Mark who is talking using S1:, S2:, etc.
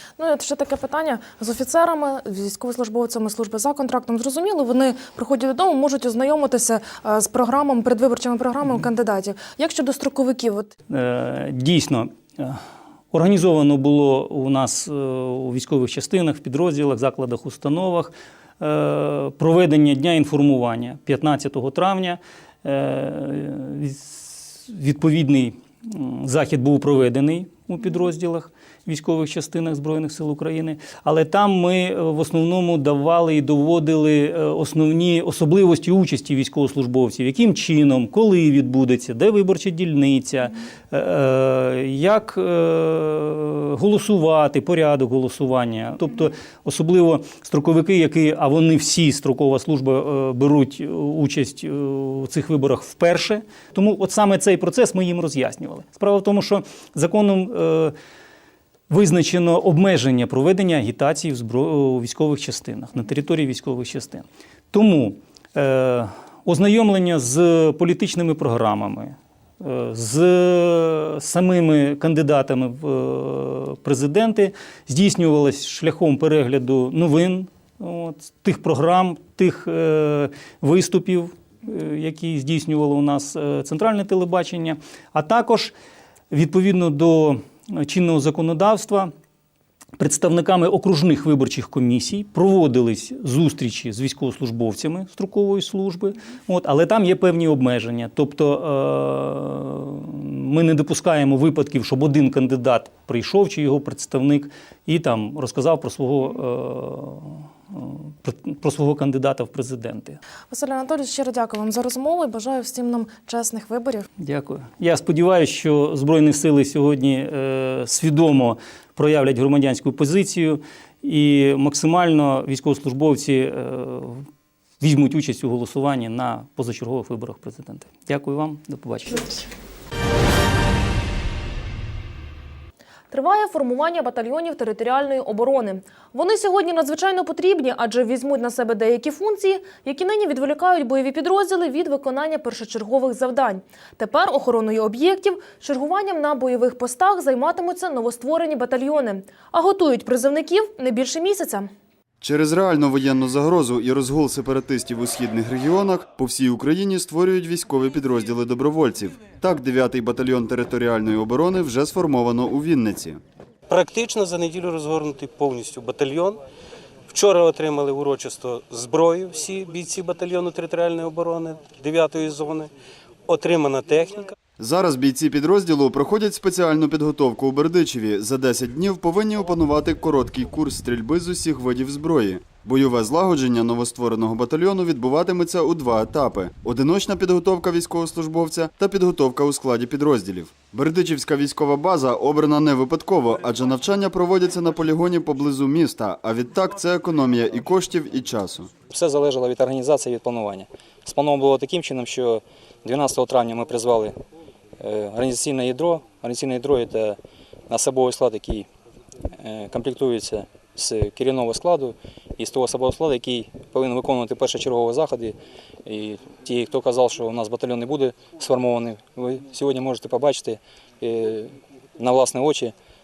S1: Ну, і ще таке питання з офіцерами, з військовослужбовцями служби за контрактом. Зрозуміло, вони приходять додому, можуть ознайомитися е, з програмами, передвиборчими програмами кандидатів. Як щодо строковиків, от
S2: Е, Дійсно, е, організовано було у нас у військових частинах, в підрозділах, закладах, установах проведення дня інформування 15 травня. Відповідний захід був проведений у підрозділах військових частинах Збройних сил України, але там ми е, в основному давали і доводили е, основні особливості участі військовослужбовців, яким чином, коли відбудеться, де виборча дільниця, е, як голосувати, порядок голосування. Тобто, особливо строковики, які, а вони всі строкова служба беруть участь у цих виборах вперше. Тому от саме цей процес ми їм роз'яснювали. Справа в тому, що законом. Визначено обмеження проведення агітації в збро... військових частинах на території військових частин. Тому е, ознайомлення з політичними програмами, е, з самими кандидатами в е, президенти здійснювалось шляхом перегляду новин, от, тих програм, тих е, виступів, е, які здійснювало у нас е, центральне телебачення, а також відповідно до чинного законодавства. Представниками окружних виборчих комісій проводились зустрічі з військовослужбовцями строкової служби, от, але там є певні обмеження. Тобто е- ми не допускаємо випадків, щоб один кандидат прийшов чи його представник і там розказав про свого, е- про, свого кандидата в президенти.
S1: Василь Анатолійович, щиро дякую вам за розмову і бажаю всім нам чесних виборів.
S2: Дякую. Я сподіваюся, що Збройні сили сьогодні е, свідомо проявлять громадянську позицію і максимально військовослужбовці е, візьмуть участь у голосуванні на позачергових виборах президента. Дякую вам, до побачення.
S1: Триває формування батальйонів територіальної оборони. Вони сьогодні надзвичайно потрібні, адже візьмуть на себе деякі функції, які нині відволікають бойові підрозділи від виконання першочергових завдань. Тепер охороною об'єктів, чергуванням на бойових постах займатимуться новостворені батальйони, а готують призовників не більше місяця.
S3: Через реальну воєнну загрозу і розгул сепаратистів у східних регіонах по всій Україні створюють військові підрозділи добровольців. Так, 9-й батальйон територіальної оборони вже сформовано у Вінниці.
S4: Практично за неділю розгорнутий повністю батальйон. Вчора отримали урочисто зброю всі бійці батальйону територіальної оборони 9-ї зони. Отримана техніка.
S3: Зараз бійці підрозділу проходять спеціальну підготовку у Бердичеві. За 10 днів повинні опанувати короткий курс стрільби з усіх видів зброї. Бойове злагодження новоствореного батальйону відбуватиметься у два етапи: одиночна підготовка військовослужбовця та підготовка у складі підрозділів. Бердичівська військова база обрана не випадково, адже навчання проводяться на полігоні поблизу міста. А відтак це економія і коштів, і часу.
S5: Все залежало від організації, від планування. Сплановано було таким чином, що 12 травня ми призвали організаційне ядро. Організаційне ядро це особовий склад, який е, комплектується з керівного складу і з того особового складу, який повинен виконувати першочергові заходи. І ті, хто казав, що у нас батальйон не буде сформований, ви сьогодні можете побачити е, на власні очі.